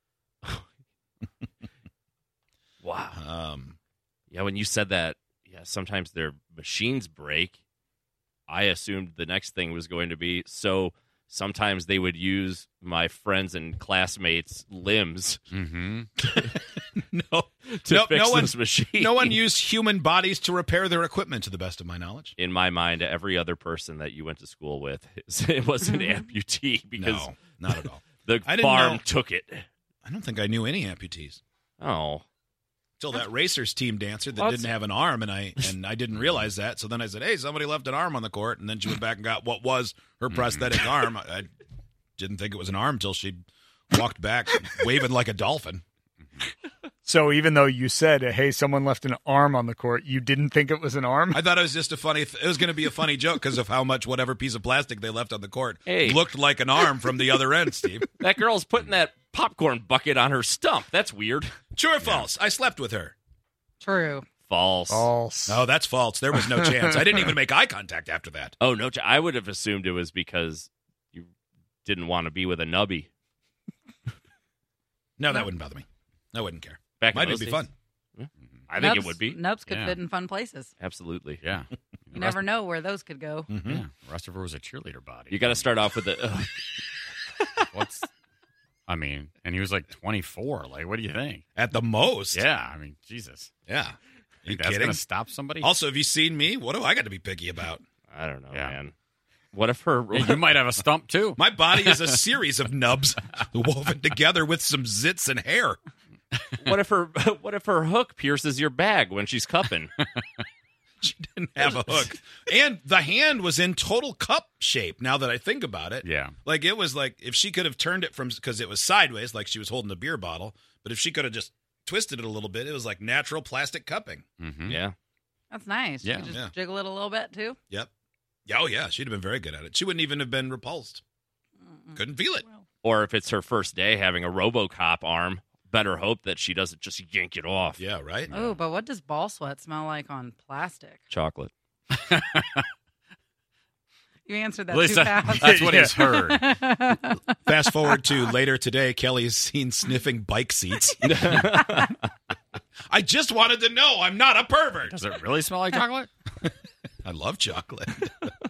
wow. Um, Yeah, when you said that, yeah, sometimes their machines break. I assumed the next thing was going to be so sometimes they would use my friends and classmates' limbs Mm-hmm. no, to no, fix no one, this machine. no one used human bodies to repair their equipment, to the best of my knowledge. in my mind, every other person that you went to school with is- it was an amputee because Mm-hmm. no, not at all. the I didn't farm know- took it. I don't think I knew any amputees. Oh, still that racers team dancer that Well, didn't have an arm, and I and I didn't realize that. So then I said, "Hey, somebody left an arm on the court," and then she went back and got what was her prosthetic arm. I, I didn't think it was an arm till she walked back waving like a dolphin. So even though you said, "Hey, someone left an arm on the court," you didn't think it was an arm. I thought it was just a funny. Th- it was going to be a funny joke because of how much whatever piece of plastic they left on the court Hey. looked like an arm from the other end. Steve, That girl's putting that popcorn bucket on her stump. That's weird. true or false? I slept with her. True. False. False. No, that's false. There was no chance. I didn't even make eye contact after that. Oh no, I would have assumed it was because you didn't want to be with a nubby. No, that wouldn't bother me. I wouldn't care. Back in Might those even be days. fun. Mm-hmm. I think it Nubs- would be. Nubs could Yeah. fit in fun places. Absolutely. Yeah. You never know where those could go. Mm-hmm. Yeah. Rest of her was a cheerleader body. You got to start off with the. ugh. What's? I mean, and he was like 24. Like, what do you think? At the most. Yeah. I mean, Jesus. Yeah. You Think that's kidding? gonna stop somebody? Also, have you seen me? What do I got to be picky about? I don't know, Yeah. man. What if her? Hey, you might have a stump too. My body is a series of nubs woven together with some zits and hair. What if her? What if her hook pierces your bag when she's cupping? She didn't have a hook. And the hand was in total cup shape now that I think about it. Yeah. Like it was like if she could have turned it from because it was sideways, like she was holding a beer bottle, but if she could have just twisted it a little bit, it was like natural plastic cupping. Mm-hmm. yeah. That's nice. Yeah. You just Yeah. jiggle it a little bit too. Yep. Yeah, Oh, yeah. She'd have been very good at it. She wouldn't even have been repulsed. Couldn't feel it. Or if it's her first day having a RoboCop arm, better hope that she doesn't just yank it off. Yeah, right? Oh, but what does ball sweat smell like on plastic? Chocolate. You answered that At least too that- fast. that's what he's heard. Fast forward to later today, Kelly is seen sniffing bike seats. I just wanted to know I'm not a pervert. Does it really smell like chocolate? I love chocolate.